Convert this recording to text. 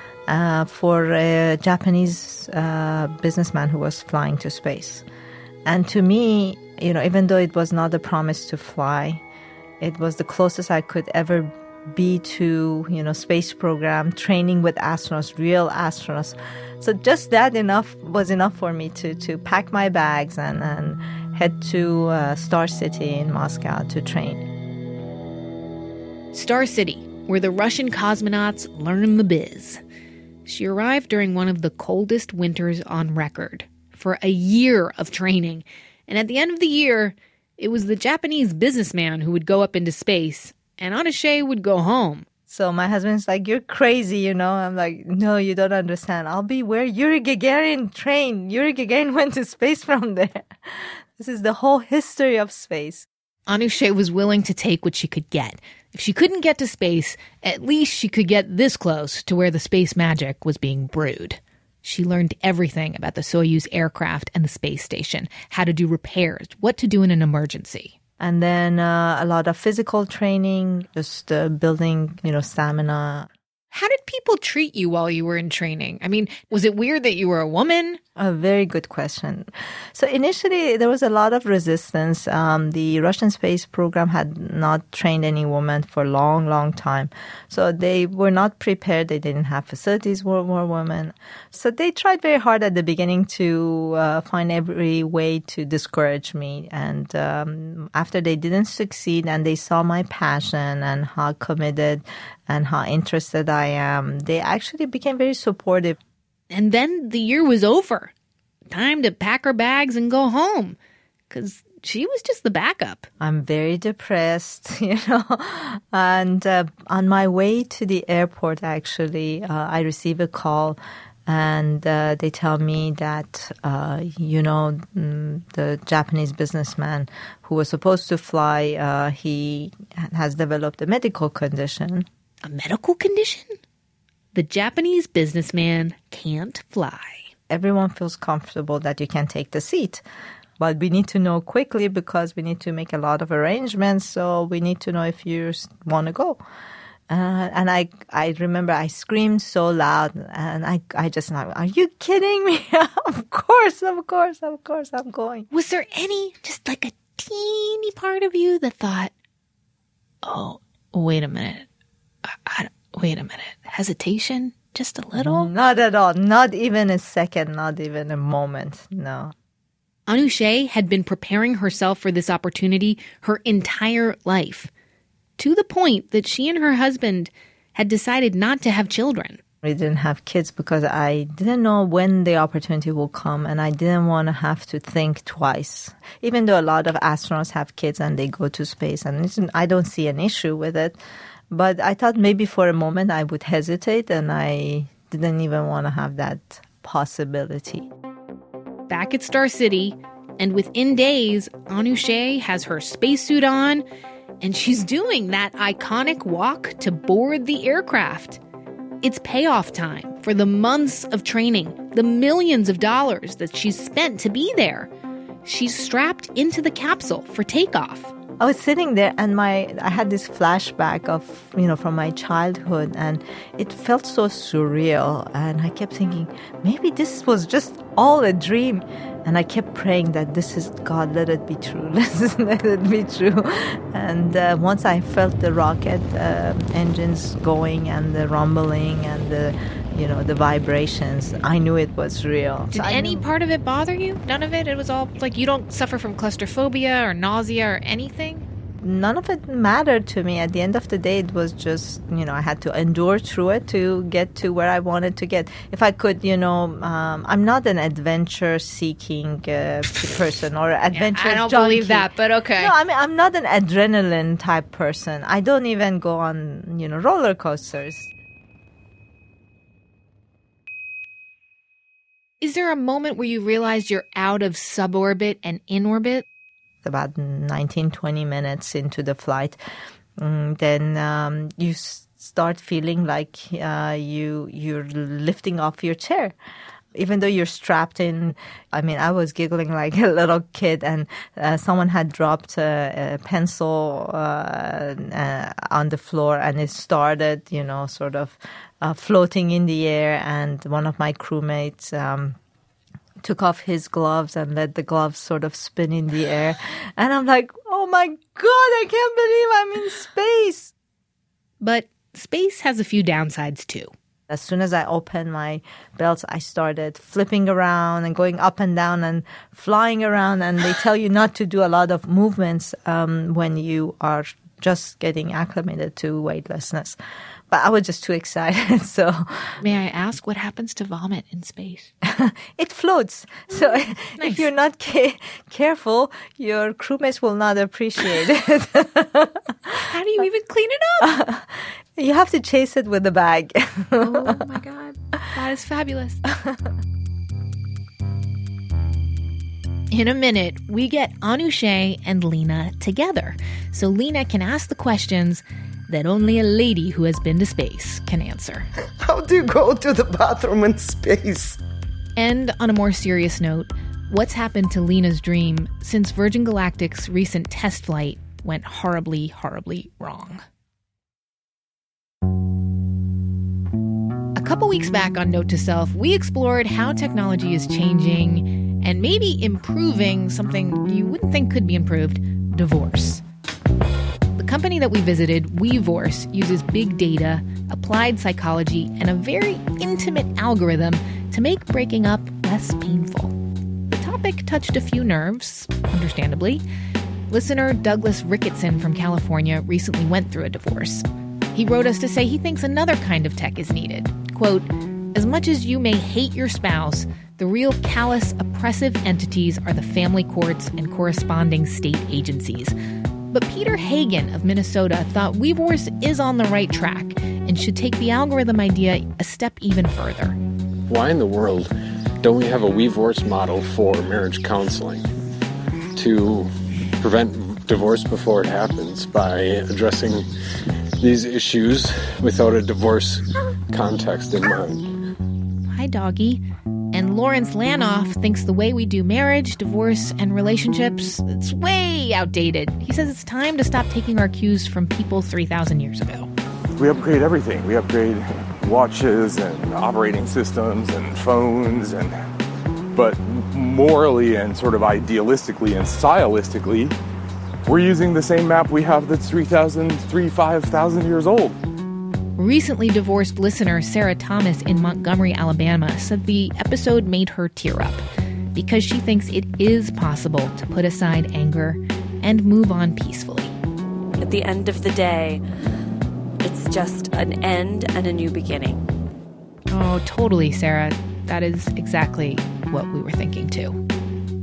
uh, for a Japanese uh, businessman who was flying to space. And to me, you know, even though it was not a promise to fly, it was the closest I could ever be to, you know, space program, training with astronauts, real astronauts. So just that enough was enough for me to, to pack my bags and, and head to uh, Star City in Moscow to train. Star City, where the Russian cosmonauts learn the biz. She arrived during one of the coldest winters on record for a year of training. And at the end of the year, it was the Japanese businessman who would go up into space, and Anousheh would go home. So my husband's like, You're crazy, you know? I'm like, No, you don't understand. I'll be where Yuri Gagarin trained. Yuri Gagarin went to space from there. This is the whole history of space. Anousheh was willing to take what she could get. If she couldn't get to space, at least she could get this close to where the space magic was being brewed. She learned everything about the Soyuz aircraft and the space station, how to do repairs, what to do in an emergency. And then uh, a lot of physical training, just uh, building, you know, stamina. How did people treat you while you were in training? I mean, was it weird that you were a woman? A very good question. So initially, there was a lot of resistance. Um, the Russian space program had not trained any women for a long, long time. So they were not prepared. They didn't have facilities for more women. So they tried very hard at the beginning to uh, find every way to discourage me. And um, after they didn't succeed and they saw my passion and how committed and how interested I am, they actually became very supportive. And then the year was over. Time to pack her bags and go home. Because she was just the backup. I'm very depressed, you know. And uh, on my way to the airport, actually, uh, I receive a call and uh, they tell me that, uh, you know, mm, the Japanese businessman who was supposed to fly, uh, he has developed a medical condition. A medical condition? The Japanese businessman can't fly. Everyone feels comfortable that you can take the seat. But we need to know quickly because we need to make a lot of arrangements. So we need to know if you want to go. Uh, and I, I remember I screamed so loud, and I, I just, are you kidding me? of course, of course, of course, I'm going. Was there any, just like a teeny part of you that thought, oh, wait a minute, I, wait a minute, hesitation? Just a little? Not at all. Not even a second, not even a moment. No. Anousheh had been preparing herself for this opportunity her entire life, to the point that she and her husband had decided not to have children. We didn't have kids because I didn't know when the opportunity will come and I didn't want to have to think twice. Even though a lot of astronauts have kids and they go to space and I don't see an issue with it. But I thought maybe for a moment I would hesitate and I didn't even want to have that possibility. Back at Star City, and within days, Anousheh has her spacesuit on and she's doing that iconic walk to board the aircraft. It's payoff time for the months of training, the millions of dollars that she's spent to be there. She's strapped into the capsule for takeoff. I was sitting there and my I had this flashback of you know from my childhood and it felt so surreal and I kept thinking maybe this was just all a dream. And I kept praying that this is God let it be true let it be true. And uh, once I felt the rocket uh, engines going and the rumbling and the you know the vibrations. I knew it was real. Did so any part of it bother you? None of it? It was all like you don't suffer from claustrophobia or nausea or anything? None of it mattered to me. At the end of the day it was just you know i had to endure through it to get to where i wanted to get. If i could you know um, i'm not an adventure seeking uh, person or adventure yeah, i don't junkie. believe that but okay. No i mean i'm not an adrenaline type person. I don't even go on you know roller coasters Is there a moment where you realize you're out of suborbit and in orbit? About 19, 20 minutes into the flight, mm, then um, you start feeling like uh, you you're lifting off your chair even though you're strapped in i mean i was giggling like a little kid and uh, someone had dropped a, a pencil uh, uh, on the floor and it started you know sort of uh, floating in the air and one of my crewmates um, took off his gloves and let the gloves sort of spin in the air. And i'm like oh my god i can't believe i'm in space. But space has a few downsides too as soon as I opened my belts, I started flipping around and going up and down and flying around. And they tell you not to do a lot of movements um, when you are just getting acclimated to weightlessness. But I was just too excited. So, may I ask what happens to vomit in space? it floats. So, nice. if you're not ca- careful, your crewmates will not appreciate it. How do you even clean it up? You have to chase it with a bag. oh my god, that is fabulous. In a minute, we get Anousheh and Lena together so Lena can ask the questions that only a lady who has been to space can answer. How do you go to the bathroom in space? And on a more serious note, what's happened to Lena's dream since Virgin Galactic's recent test flight went horribly, horribly wrong? Couple weeks back on Note to Self, we explored how technology is changing and maybe improving something you wouldn't think could be improved divorce. The company that we visited, WeVorce, uses big data, applied psychology, and a very intimate algorithm to make breaking up less painful. The topic touched a few nerves, understandably. Listener Douglas Ricketson from California recently went through a divorce. He wrote us to say he thinks another kind of tech is needed. Quote, as much as you may hate your spouse, the real callous, oppressive entities are the family courts and corresponding state agencies. But Peter Hagen of Minnesota thought WeVorce is on the right track and should take the algorithm idea a step even further. Why in the world don't we have a WeVorce model for marriage counseling to prevent divorce before it happens by addressing these issues without a divorce context in mind. Hi, doggy. And Lawrence Lanoff thinks the way we do marriage, divorce, and relationships, it's way outdated. He says it's time to stop taking our cues from people 3,000 years ago. We upgrade everything. We upgrade watches and operating systems and phones and but morally and sort of idealistically and stylistically, we're using the same map we have that's 3,000, 3, 5,000 years old. Recently divorced listener Sarah Thomas in Montgomery, Alabama said the episode made her tear up because she thinks it is possible to put aside anger and move on peacefully. At the end of the day, it's just an end and a new beginning. Oh, totally, Sarah. That is exactly what we were thinking too.